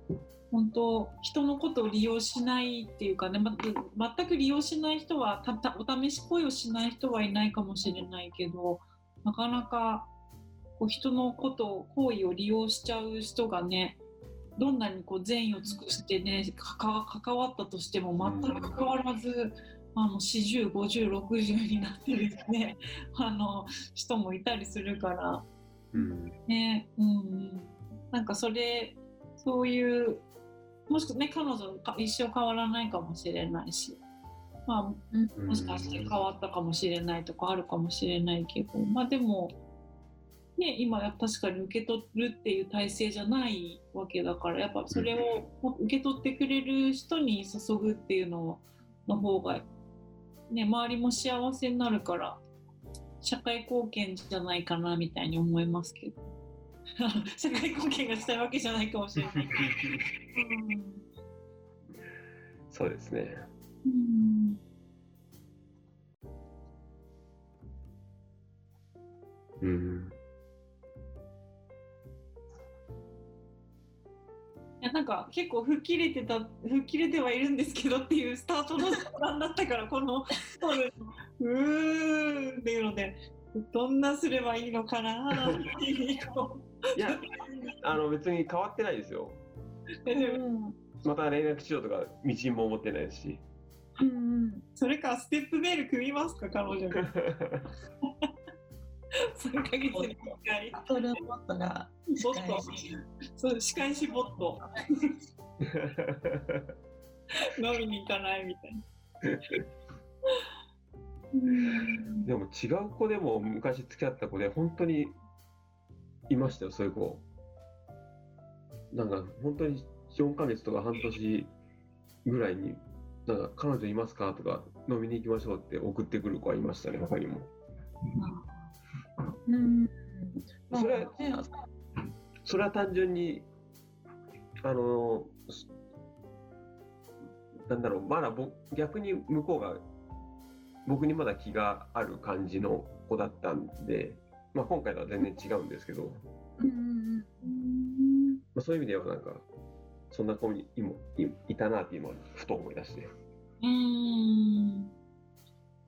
本当、人のことを利用しないっていうかね、ま、全く利用しない人はたた、お試し恋をしない人はいないかもしれないけど、なかなか、こう人のことを、行為を利用しちゃう人がね、どんなにこう善意を尽くしてね、関わ関わったとしても、全く関わらず、あの40、50、60になってですね、あの人もいたりするから、うん。ね、うんうん、なんかそれ、そういう、もしくはね、彼女か一生変わらないかもしれないし、まあ、もしかして変わったかもしれないとかあるかもしれないけど、まあでも、ね、今や確かに受け取るっていう体制じゃないわけだから、やっぱそれを受け取ってくれる人に注ぐっていうのの方が、ね、周りも幸せになるから、社会貢献じゃないかなみたいに思いますけど。社会貢献がしたいわけじゃないかもしれない。そうですね。うん。うんいやなんか結構吹っ切れてた吹っ切れてはいるんですけどっていうスタートの相談だったからこの。うーんっていうのでどんなすればいいのかな。っていうこいやあの別に変わってないですよ。ううん。また連絡しようとか道も思ってないですし。うんそれかステップメール組みますか彼女が。3ヶ月に1回サトルボットがボット。そう仕返しボット。飲みに行かないみたいな。うんでも違う子でも昔付き合った子で本当にいましたよそういう子。なんか本当に4ヶ月とか半年ぐらいになんか彼女いますかとか飲みに行きましょうって送ってくる子はいましたね他にも。うん。それまあねそれは単純にあのすなんだろうまだ僕逆に向こうが僕にまだ気がある感じの子だったんで、まあ、今回とは全然違うんですけど、うんまあ、そういう意味ではなんかそんな子にいもいいたなって今ふと思い出して。うーん。